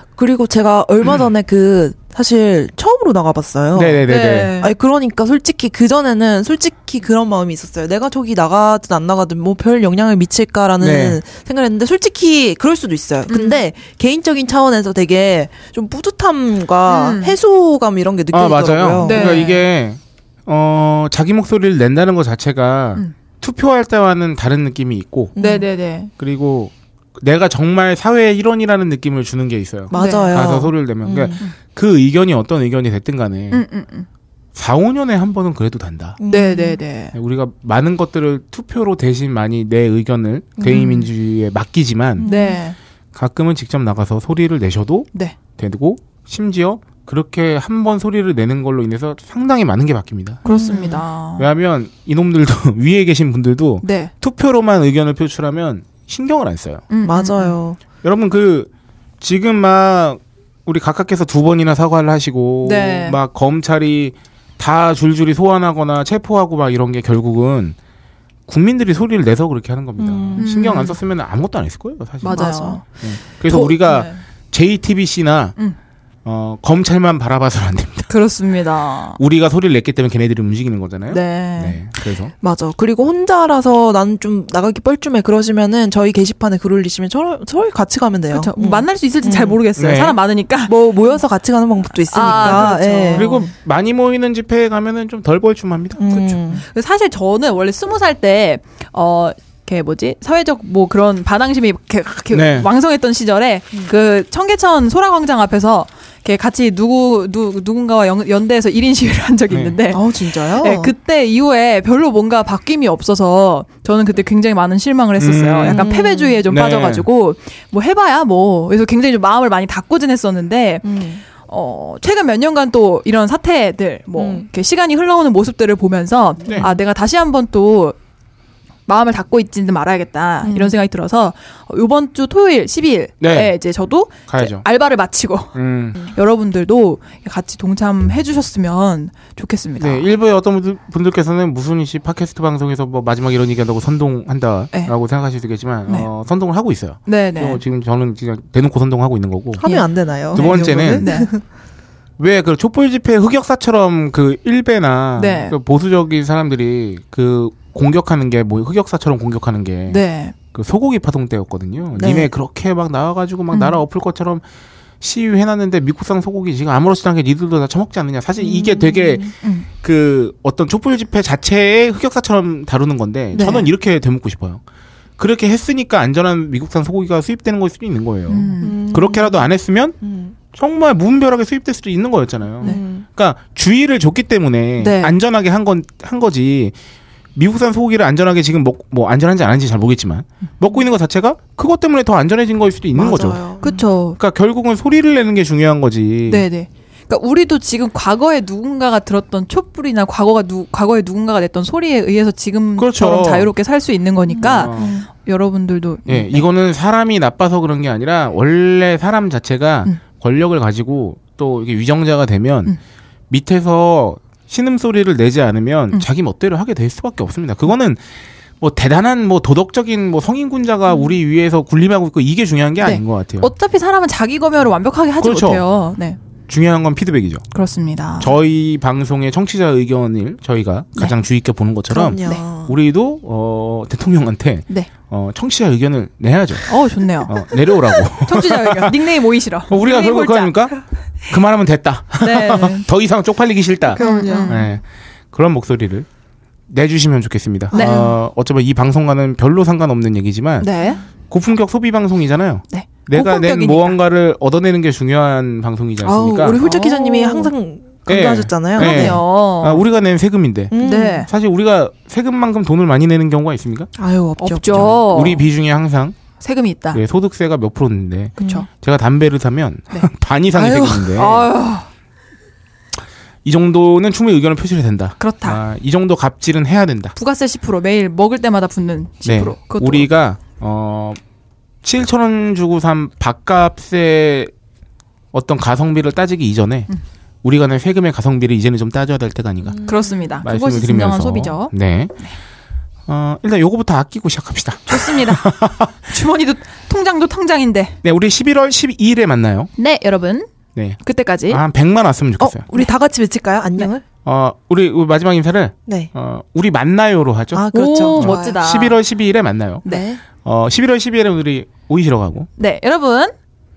그리고 제가 얼마 전에 그 사실 처음으로 나가봤어요. 네네네네. 아니 그러니까 솔직히 그 전에는 솔직히 그런 마음이 있었어요. 내가 저기 나가든 안 나가든 뭐 별 영향을 미칠까라는 네. 생각을 했는데 솔직히 그럴 수도 있어요. 근데 개인적인 차원에서 되게 좀 뿌듯함과 음. 해소감 이런 게 아, 느껴지더라고요. 맞아요. 네. 그러니까 이게, 어, 자기 목소리를 낸다는 것 자체가 음. 투표할 때와는 다른 느낌이 있고, 음. 네네네. 그리고 내가 정말 사회의 일원이라는 느낌을 주는 게 있어요. 네. 맞아요. 가서 소리를 내면. 음. 그러니까 그 의견이 어떤 의견이 됐든 간에 음, 음, 음. 4, 5년에 한 번은 그래도 된다. 네네네. 우리가 많은 것들을 투표로 대신 많이 내 의견을 음. 대의민주주의에 맡기지만 네. 가끔은 직접 나가서 소리를 내셔도 네. 되고 심지어 그렇게 한 번 소리를 내는 걸로 인해서 상당히 많은 게 바뀝니다. 어. 음. 그렇습니다. 왜냐하면 이놈들도 위에 계신 분들도 음. 네. 투표로만 의견을 표출하면 신경을 안 써요. 음, 맞아요. 여러분 그 지금 막 우리 각각께서 두 번이나 사과를 하시고 네. 막 검찰이 다 줄줄이 소환하거나 체포하고 막 이런 게 결국은 국민들이 소리를 내서 그렇게 하는 겁니다. 신경 안 썼으면 아무것도 안 했을 거예요, 음. 사실. 음. 맞아요. 네. 그래서 도- 우리가 네. JTBC나 음. 어, 검찰만 바라봐서는 안 됩니다. 그렇습니다. 우리가 소리를 냈기 때문에 걔네들이 움직이는 거잖아요. 네. 네, 그래서 맞아. 그리고 혼자라서 나는 좀 나가기 뻘쭘해 그러시면은 저희 게시판에 글 올리시면 저, 저희 같이 가면 돼요. 그렇죠. 음. 만날 수 있을지 잘 모르겠어요. 네. 사람 많으니까. 뭐 모여서 같이 가는 방법도 있으니까. 아, 그렇죠. 예. 그리고 많이 모이는 집회에 가면은 좀 덜 벌춤합니다. 음. 사실 저는 원래 스무 살 때, 어, 이렇게 뭐지 사회적 뭐 그런 반항심이 이렇게, 이렇게 네. 왕성했던 시절에 음. 그 청계천 소라광장 앞에서 이렇게 같이 누구 누 누군가와 연, 연대해서 1인 시위를 한 적이 네. 있는데 아 진짜요? 네, 그때 이후에 별로 뭔가 바뀜이 없어서 저는 그때 굉장히 많은 실망을 했었어요. 음. 약간 패배주의에 좀 네. 빠져가지고 뭐 해봐야 뭐 그래서 굉장히 좀 마음을 많이 닫고 지냈었는데 음. 어, 최근 몇 년간 또 이런 사태들 뭐 음. 이렇게 시간이 흘러오는 모습들을 보면서 네. 아 내가 다시 한번 또 마음을 닫고 있지는 말아야겠다 이런 생각이 들어서 이번 주 토요일 12일에 음. 네. 이제 저도 가야죠. 알바를 마치고 음. 여러분들도 같이 동참해 주셨으면 좋겠습니다. 네, 일부의 어떤 분들, 분들께서는 무순이 씨 팟캐스트 방송에서 뭐 마지막 이런 얘기한다고 선동한다라고 네. 생각하실 수 있겠지만 네. 어, 선동을 하고 있어요. 네네. 어, 어, 지금 저는 그냥 대놓고 선동하고 있는 거고. 예. 하면 안 되나요? 두 네, 이 번째는 네. 정도는? 왜 그 촛불 집회 흑역사처럼 그 일베나 네. 그 보수적인 사람들이 그 공격하는 게 뭐 흑역사처럼 공격하는 게 그 네. 소고기 파동 때였거든요. 네. 니네 그렇게 막 나와가지고 막 음. 나라 엎을 것처럼 시위해놨는데 미국산 소고기 지금 아무렇지도 않게 니들도 다 처먹지 않느냐. 사실 이게 되게 음. 그 어떤 촛불 집회 자체의 흑역사처럼 다루는 건데 네. 저는 이렇게 되묻고 싶어요. 그렇게 했으니까 안전한 미국산 소고기가 수입되는 걸 수도 있는 거예요. 음. 그렇게라도 안 했으면 음. 정말 무분별하게 수입될 수도 있는 거였잖아요. 음. 그러니까 주의를 줬기 때문에 네. 안전하게 한 건 한 거지. 미국산 소고기를 안전하게 지금 먹, 뭐 안전한지 아닌지 잘 모르겠지만 먹고 있는 것 자체가 그것 때문에 더 안전해진 거일 수도 있는 거죠. 그쵸. 그러니까 결국은 소리를 내는 게 중요한 거지. 네네. 그러니까 우리도 지금 과거에 누군가가 들었던 촛불이나 과거가 누 과거에 누군가가 냈던 소리에 의해서 지금처럼 그렇죠. 자유롭게 살 수 있는 거니까 어. 여러분들도 예, 네. 이거는 사람이 나빠서 그런 게 아니라 원래 사람 자체가 음. 권력을 가지고 또 이게 위정자가 되면 음. 밑에서 신음 소리를 내지 않으면 음. 자기 멋대로 하게 될 수밖에 없습니다. 그거는 뭐 대단한 뭐 도덕적인 뭐 성인군자가 우리 위에서 군림하고 있고 이게 중요한 게 음. 네. 아닌 것 같아요. 어차피 사람은 자기 검열을 완벽하게 하지 그렇죠. 못해요. 네. 중요한 건 피드백이죠. 그렇습니다. 저희 방송의 청취자 의견을 저희가 네. 가장 주의 깊게 보는 것처럼 그럼요. 우리도 어 대통령한테 네. 어 청취자 의견을 내야죠. 어 좋네요. 어, 내려오라고. 청취자 의견. 닉네임 오이시러. 어, 우리가 결국 닉네임 그거 홀짝. 아닙니까? 그만하면 됐다. 네. 더 이상 쪽팔리기 싫다. 그럼요. 네. 그런 목소리를 내주시면 좋겠습니다. 네. 어, 어쩌면 이 방송과는 별로 상관없는 얘기지만 네. 고품격 소비 방송이잖아요. 네. 내가 낸 고품격이니까. 무언가를 얻어내는 게 중요한 방송이지 아우, 않습니까? 우리 홀짝 기자님이 어. 항상 네. 강조하셨잖아요. 네. 그러네요. 아, 우리가 낸 세금인데 음. 네. 사실 우리가 세금만큼 돈을 많이 내는 경우가 있습니까? 아유 없죠. 없죠. 우리 비중에 항상 세금이 있다. 예, 소득세가 몇 프로인데 네. 그렇죠. 제가 담배를 사면 네. 반 이상이 세금인데 아유, 이 정도는 충분히 의견을 표시해야 된다. 그렇다. 아, 이 정도 갑질은 해야 된다. 부가세 10% 매일 먹을 때마다 붙는 10%. 그것도 네. 우리가 어 7천 원 주고 산 밥값의 어떤 가성비를 따지기 이전에 음. 우리가 낸 세금의 가성비를 이제는 좀 따져야 될 때가 아닌가 그렇습니다. 말씀을 음. 그것이 드리면서 진정한 소비죠. 네. 어, 일단 요거부터 아끼고 시작합시다. 좋습니다. 주머니도 통장도 통장인데. 네, 우리 11월 12일에 만나요. 네, 여러분. 네. 그때까지. 아, 한 100만 왔으면 어, 좋겠어요. 우리 다 같이 외칠까요? 안녕을? 어, 우리 우리 마지막 인사를 네. 어, 우리 만나요로 하죠. 아 그렇죠. 오, 좋아요. 멋지다. 11월 12일에 만나요. 네. 어, 11월 12일에 우리 오이시러 가고 네, 여러분.